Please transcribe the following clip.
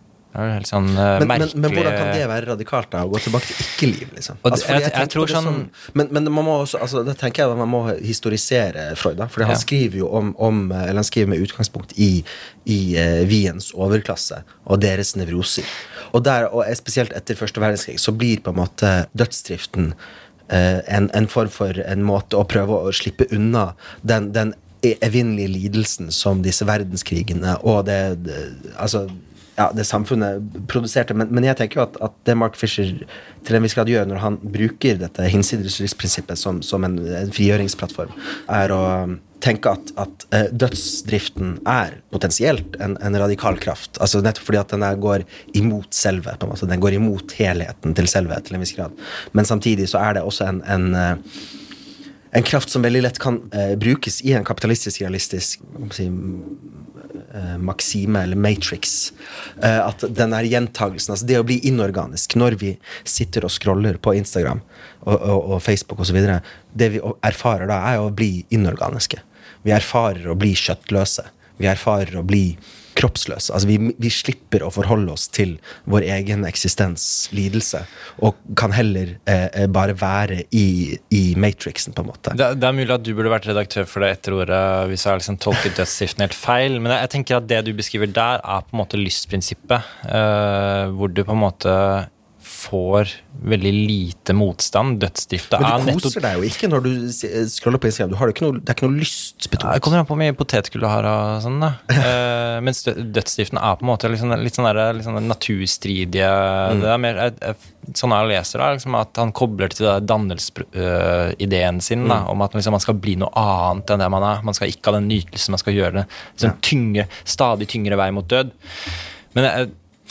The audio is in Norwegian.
Det er helt sånn uh, Men, men, merkelig men hvordan kan det være radikalt, da? Å gå tilbake til ikke-liv, liksom? Altså, jeg, jeg- jeg tror sånn- som- men, men man må også, altså, det tenker jeg at man må historisere Freud, da. For han Ja. skriver jo om, om Eller han skriver med utgangspunkt i, i uh, Wiens overklasse og deres nevroser. Og, der, og spesielt etter første verdenskrig så blir på en måte dødsdriften eh, en, en form for en måte å prøve å slippe unna den, den evinnelige lidelsen som disse verdenskrigene og det, det Altså ja, det samfunnet produserte. Men, men jeg tenker jo at, at det Mark Fisher til en viss grad gjør når han bruker dette hinsides som, som en, en frigjøringsplattform, er å tenke at, at uh, dødsdriften er potensielt en, en radikal kraft. Altså Nettopp fordi at den går imot selve. på en måte. Den går imot helheten til selve til en viss grad. Men samtidig så er det også en, en eh, en kraft som veldig lett kan eh, brukes i en kapitalistisk, realistisk si, eh, maksime, eller matrix. Eh, at den er gjentagelsen. Altså det å bli inorganisk når vi sitter og scroller på Instagram og, og, og Facebook osv. Det vi erfarer da, er å bli inorganiske. Vi erfarer å bli kjøttløse. Vi erfarer å bli kroppsløse. Altså vi, vi slipper å forholde oss til vår egen eksistens lidelse, og kan heller eh, eh, bare være i, i matrixen, på en måte. Det, det er mulig at du burde vært redaktør for det etter ordet hvis jeg har liksom tolket dødsdriften helt feil, men jeg, jeg tenker at det du beskriver der, er på en måte lystprinsippet. eh, hvor du på en måte får veldig lite motstand. Dødsdrifta er nettopp Men du nettopp koser deg jo ikke når du scroller på Instagram. Du har det, ikke noe, det er ikke noe Ja, Det kommer an på hvor mye potetgull du har. og sånn da. uh, mens dø- dødsdriften er på en måte sånn, litt sånn, der, litt sånn naturstridige det er mer, Sånn jeg leser det, liksom at han kobler til dannelsesideen uh, sin da, om at liksom, man skal bli noe annet enn det man er. Man skal ikke ha den nytelsen, man skal gjøre det liksom, tyngre, stadig tyngre vei mot død. Men jeg,